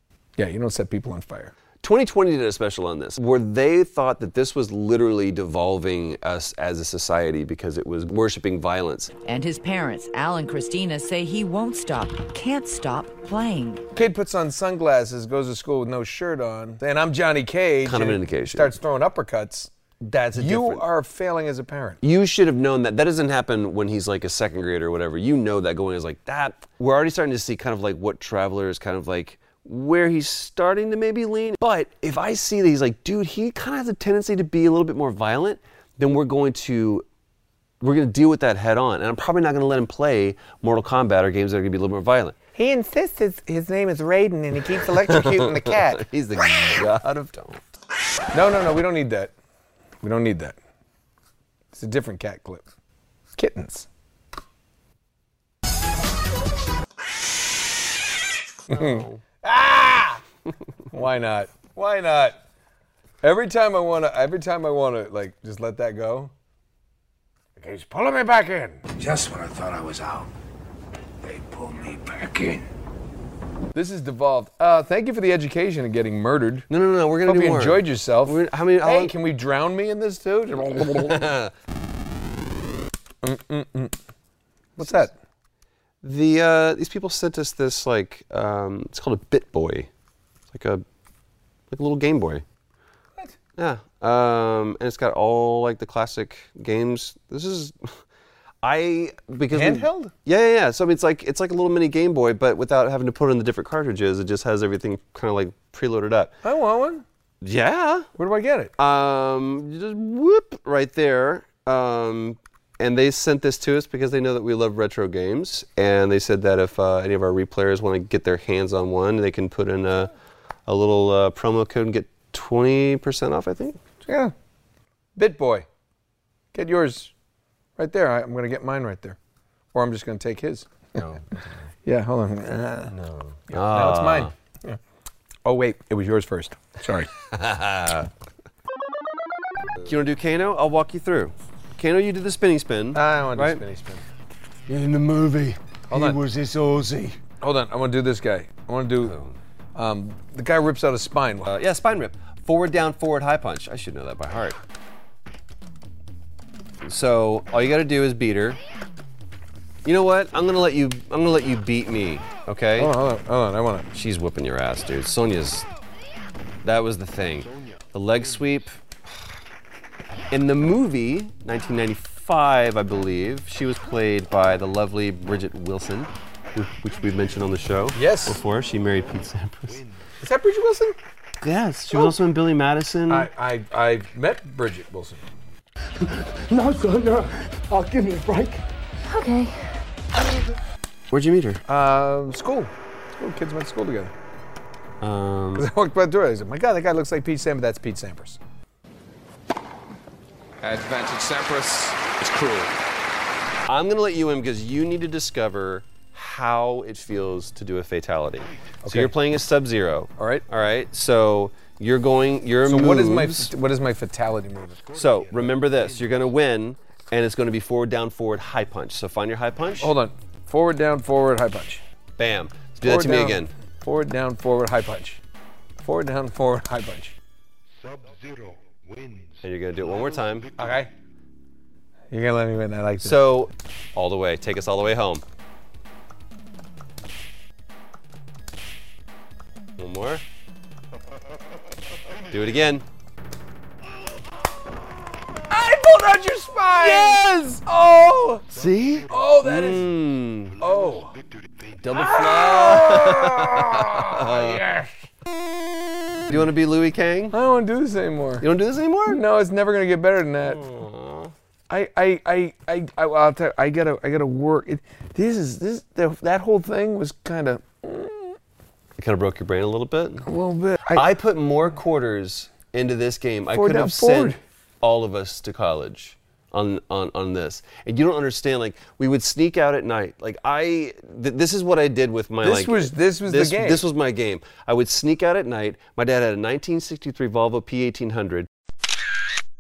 Yeah, you don't set people on fire. 2020 did a special on this, where they thought that this was literally devolving us as a society because it was worshiping violence. And his parents, Al and Christina, say he won't stop, can't stop playing. Kid puts on sunglasses, goes to school with no shirt on, and I'm Johnny Cage. Kind of an and indication. Starts throwing uppercuts. That's a you different- are failing as a parent. You should have known that. That doesn't happen when he's like a second grader or whatever. You know that going is like that. We're already starting to see kind of like what Traveler is kind of like where he's starting to maybe lean. But if I see that he's like, dude, he kind of has a tendency to be a little bit more violent, then we're going to we're going to deal with that head on. And I'm probably not going to let him play Mortal Kombat or games that are going to be a little more violent. He insists his, his name is Raiden, and he keeps he's the god of don't. No, no, no, we don't need that. We don't need that. It's a different cat clip. Kittens. ah! Why not? Why not? Every time I wanna, every time I wanna, like, just let that go. Okay, he's pulling me back in. Just when I thought I was out, they pulled me back in. This is devolved. Uh, thank you for the education of getting murdered. No, no, no. We're gonna Hope do you more. enjoyed yourself. how many- how hey, long- can we drown me in this too? What's that? The uh, these people sent us this like um, it's called a Bit Boy, it's like a like a little Game Boy. What? Yeah, um, and it's got all like the classic games. This is I because we- Handheld? yeah, yeah, yeah. So I mean, it's like it's like a little mini Game Boy, but without having to put in the different cartridges. It just has everything kind of like preloaded up. I want one. Uh, Yeah. Where do I get it? Um, you just whoop right there. Um, and they sent this to us because they know that we love retro games, and they said that if uh, any of our replayers want to get their hands on one, they can put in a, a little uh, promo code and get twenty percent off. I think. Yeah. BitBoy. Get yours right there. I, I'm going to get mine right there. Or I'm just going to take his. No. yeah, hold on. no. Ah. Now it's mine. Yeah. Oh, wait. It was yours first. Sorry. You want to do Kano? I'll walk you through. Kano, you do the spinning spin. I want right? to spinny spin. In the movie, Hold he on. was this Aussie. Hold on. I want to do this guy. I want to do. Um, the guy rips out a spine. Uh, yeah, spine rip. Forward down, forward high punch. I should know that by heart. So all you got to do is beat her. You know what? I'm gonna let you. I'm gonna let you beat me. Okay. Hold on, hold on, hold on. I want to. She's whipping your ass, dude. Sonya's. That was the thing. The leg sweep. In the movie, 1995, I believe, she was played by the lovely Bridget Wilson, who- which we've mentioned on the show. Yes. Before she married Pete Sampras. Oh. Is that Bridget Wilson? Yes, she was also in Billy Madison. I, I, I met Bridget Wilson. No, Sonia, I'll give me a break. Okay. Where'd you meet her? Um, school. School. Kids went to school together. Um, I walked by the door. I said, "My God, that guy looks like Pete Sampras." That's Pete Sampras. Advantage Sampras is cruel. I'm going to let you in because you need to discover how it feels to do a fatality. So Okay. you're playing a Sub Zero. All right. All right. So you're going. Your So moves. what is my what is my fatality move? So remember this: you're going to win, and it's going to be forward, down, forward, high punch. So find your high punch. Hold on. Forward, down, forward, high punch. Bam. Do Forward, that to me down, again. Forward, down, forward, high punch. Forward, down, forward, high punch. And you're gonna do it one more time. Okay. You're gonna let me win. I like this. So, all the way. Take us all the way home. One more. Do it again. I pulled out your spine. Yes. Oh. See? Oh, that is. Hmm. Oh. Double fly. yes. Ah! Do you want to be Louis Kang? I don't want to do this anymore. You don't do this anymore? No, it's never gonna get better than that. I I I I I, I'll tell you, I gotta I gotta work. It, this is this the, that whole thing was kind of It kind of broke your brain a little bit. a little bit. I, put more quarters into this game. I Forward, could down, have forward. sent all of us to college on, on on this. And you don't understand. Like we would sneak out at night. Like I, th- this is what I did with my. This like, was- this was the this, game. This was my game. I would sneak out at night. My dad had a 1963 Volvo P1800,